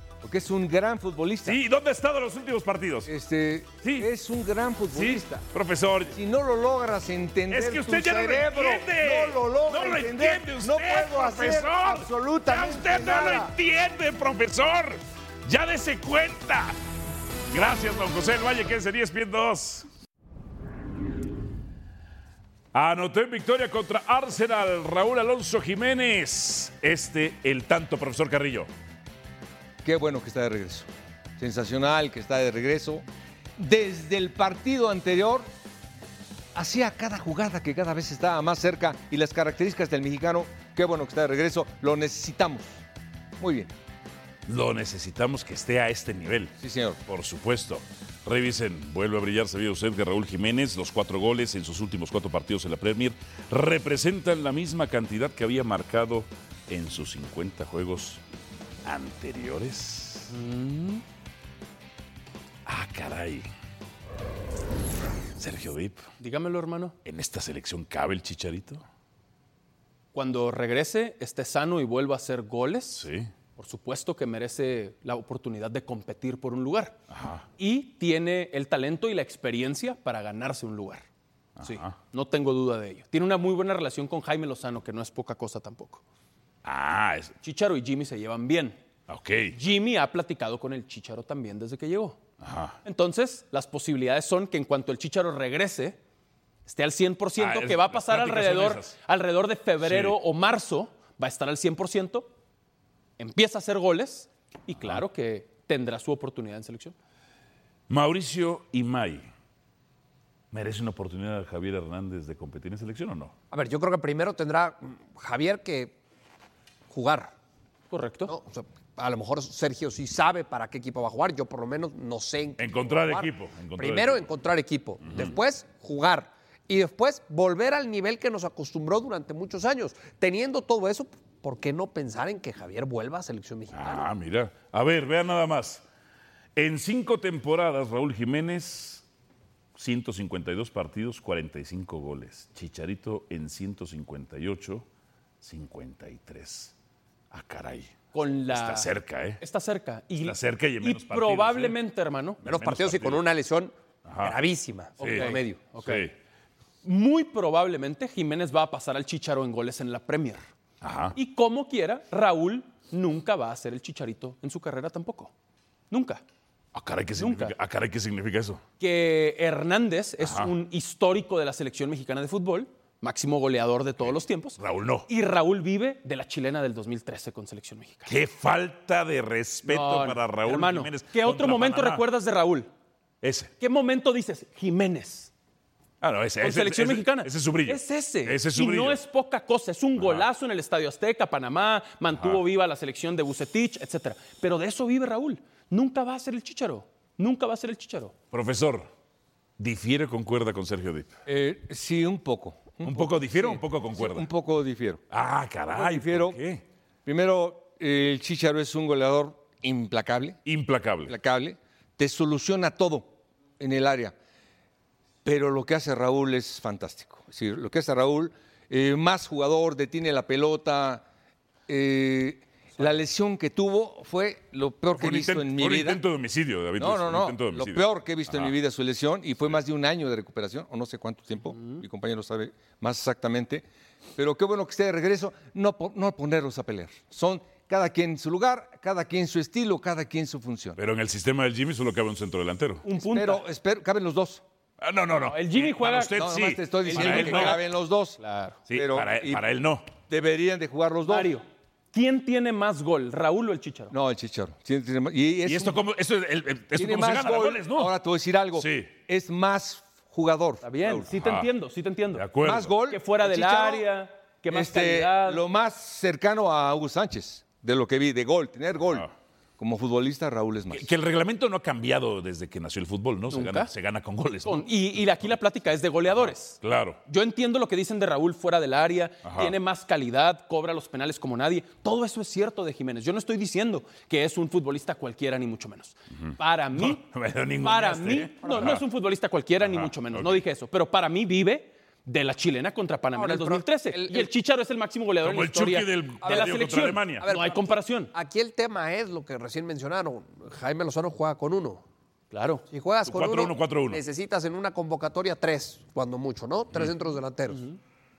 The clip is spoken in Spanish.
Porque es un gran futbolista. Sí, ¿y ¿dónde ha estado en los últimos partidos? Este, Sí. Es un gran Sí, futbolista. profesor. Si no lo logras entender, Es que usted tu ya no lo cerebro entiende. no lo logra No lo entender. entiende usted, no puedo hacer profesor. absolutamente Ya usted no lo nada. entiende, profesor. Ya dese cuenta. Gracias, don José del Valle, que sería ESPN 2. Anotó en victoria contra Arsenal Raúl Alonso Jiménez. Este, el tanto, profesor Carrillo. Qué bueno que está de regreso. Sensacional que está de regreso. Desde el partido anterior, hacía cada jugada que cada vez estaba más cerca y las características del mexicano, qué bueno que está de regreso. Lo necesitamos. Muy bien. Lo necesitamos que esté a este nivel. Sí, señor. Por supuesto. Revisen, vuelve a brillar, sabía usted que Raúl Jiménez, los cuatro goles en sus últimos cuatro partidos en la Premier, representan la misma cantidad que había marcado en sus 50 juegos anteriores. Ah, caray. Sergio Vip, Dígamelo, hermano. ¿en esta selección cabe el chicharito? Cuando regrese, esté sano y vuelva a hacer goles, Sí. por supuesto que merece la oportunidad de competir por un lugar. Y tiene el talento y la experiencia para ganarse un lugar. Sí, no tengo duda de ello. Tiene una muy buena relación con Jaime Lozano, que no es poca cosa tampoco. Ah, es- Chicharo y Jimmy se llevan bien. ok. Jimmy ha platicado con el Chicharo también desde que llegó. Entonces, las posibilidades son que en cuanto el Chicharo regrese, esté al 100%, Ah, es- que va a las pasar pláticas son alrededor, esas. alrededor de febrero Sí. o marzo, va a estar al 100%, empieza a hacer goles y claro que tendrá su oportunidad en selección. Mauricio Imay. ¿Merece una oportunidad Javier Hernández de competir en selección o no? A ver, yo creo que primero tendrá mm, Javier que jugar. Correcto. ¿no? O sea, a lo mejor Sergio sí sabe para qué equipo va a jugar, yo por lo menos no sé. en qué Encontrar va a jugar. equipo, encontrar Primero equipo. encontrar equipo, después jugar y después volver al nivel que nos acostumbró durante muchos años. Teniendo todo eso, ¿por qué no pensar en que Javier vuelva a selección mexicana? Ah, mira. A ver, vean nada más. En cinco temporadas, Raúl Jiménez, 152 partidos, 45 goles. Chicharito en 158, 53. Ah, caray. Con la- Está cerca, ¿eh? Está cerca. Y, Está cerca y en menos partidos, ¿eh? probablemente, hermano, menos, partidos, y con partidos. una lesión Ajá. gravísima, Sí. en promedio. Ok. muy probablemente Jiménez va a pasar al Chicharo en goles en la Premier. Ajá. Y como quiera, Raúl nunca va a ser el Chicharito en su carrera tampoco. Nunca. Ah, caray, ¿qué Nunca. significa, ah, caray, ¿qué significa eso? Que Hernández es un histórico de la selección mexicana de fútbol, máximo goleador de todos los tiempos. Raúl no. Y Raúl vive de la chilena del 2013 con selección mexicana. Qué falta de respeto No, para no. Raúl Hermano, Jiménez. ¿qué otro contra momento Panamá. recuerdas de Raúl? Ese. ¿Qué momento dices Jiménez? Ah, no, ese. con ese- selección ese- mexicana. Ese es su brillo. Es ese. Ese es su y brillo. no es poca cosa. Es un golazo en el Estadio Azteca, Panamá, mantuvo viva la selección de Bucetich, etcétera. Pero de eso vive Raúl. Nunca va a ser el chicharo. Nunca va a ser el chicharo. Profesor, difiere o concuerda con Sergio Dip. Eh, sí, un poco. ¿Un, poco difiere o un poco concuerda? Un poco difiero. Ah, caray. difiero. ¿por qué? Primero, eh, el Chicharo es un goleador implacable, Implacable. implacable. Te soluciona todo en el área. Pero lo que hace Raúl es fantástico. Es decir, lo que hace Raúl, eh, más jugador, detiene la pelota. eh, la lesión que tuvo fue lo peor que Fue he un, visto intent- en mi fue un vida. intento de homicidio, David. No, Luis, no, un no. intento de Lo homicidio. peor que he visto en Ajá. mi vida es su lesión y fue más de un año de recuperación, o no sé cuánto tiempo, mi compañero sabe más exactamente. Pero qué bueno que esté de regreso, no, po- no ponerlos a pelear. Son cada quien en su lugar, cada quien su estilo, cada quien su función. Pero en el sistema del Jimmy solo cabe un centro delantero. Un punto. Pero espero, caben los dos. Ah, no, no, no. El Jimmy Eh, juega- Para usted No, sí. nomás te estoy Para diciendo él que no. caben los dos. Claro. Sí, Pero- para, él- y para él no. Deberían de jugar los dos. Mario, ¿quién tiene más gol, Raúl o el chicharo? No, el Chicharo. Tiene- tiene más- Y, es ¿Y esto un- cómo, esto, es el- el- esto tiene cómo se más gana? gol. Goles, ¿no? Ahora te voy a decir algo. Sí. Es más jugador. Está bien, sí te Ajá. entiendo, sí te entiendo. De acuerdo. Más gol. Que fuera Ah, el del Chicharo, área, que más este, calidad. Lo más cercano a Hugo Sánchez, de lo que vi, de gol, tener gol. Ah. Como futbolista, Raúl es más. Que, que el reglamento no ha cambiado desde que nació el fútbol, ¿no? Se, Pues. Nunca. gana, se gana con goles. ¿no? Con- Y, y aquí la plática es de goleadores. Claro. Yo entiendo lo que dicen de Raúl fuera del área, Ajá. tiene más calidad, cobra los penales como nadie. Todo eso es cierto de Jiménez. Yo no estoy diciendo que es un futbolista cualquiera, ni mucho menos. Para mí, No, me lo ninguneaste, para mí, ¿eh? no, Ajá. no es un futbolista cualquiera, ni mucho menos. No ok. dije eso, pero para mí vive de la chilena contra Panamá en Ahora, el el pro- 2013. el- y el el- Chicharo es el máximo goleador Como en la el Chucky historia del de partido la contra selección. Alemania. no hay comparación. Aquí el tema es lo que recién mencionaron. Jaime Lozano juega con uno. Claro. Si juegas Tu con 4-1, uno, 4-1. necesitas en una convocatoria tres, cuando mucho, ¿no? Tres centros delanteros.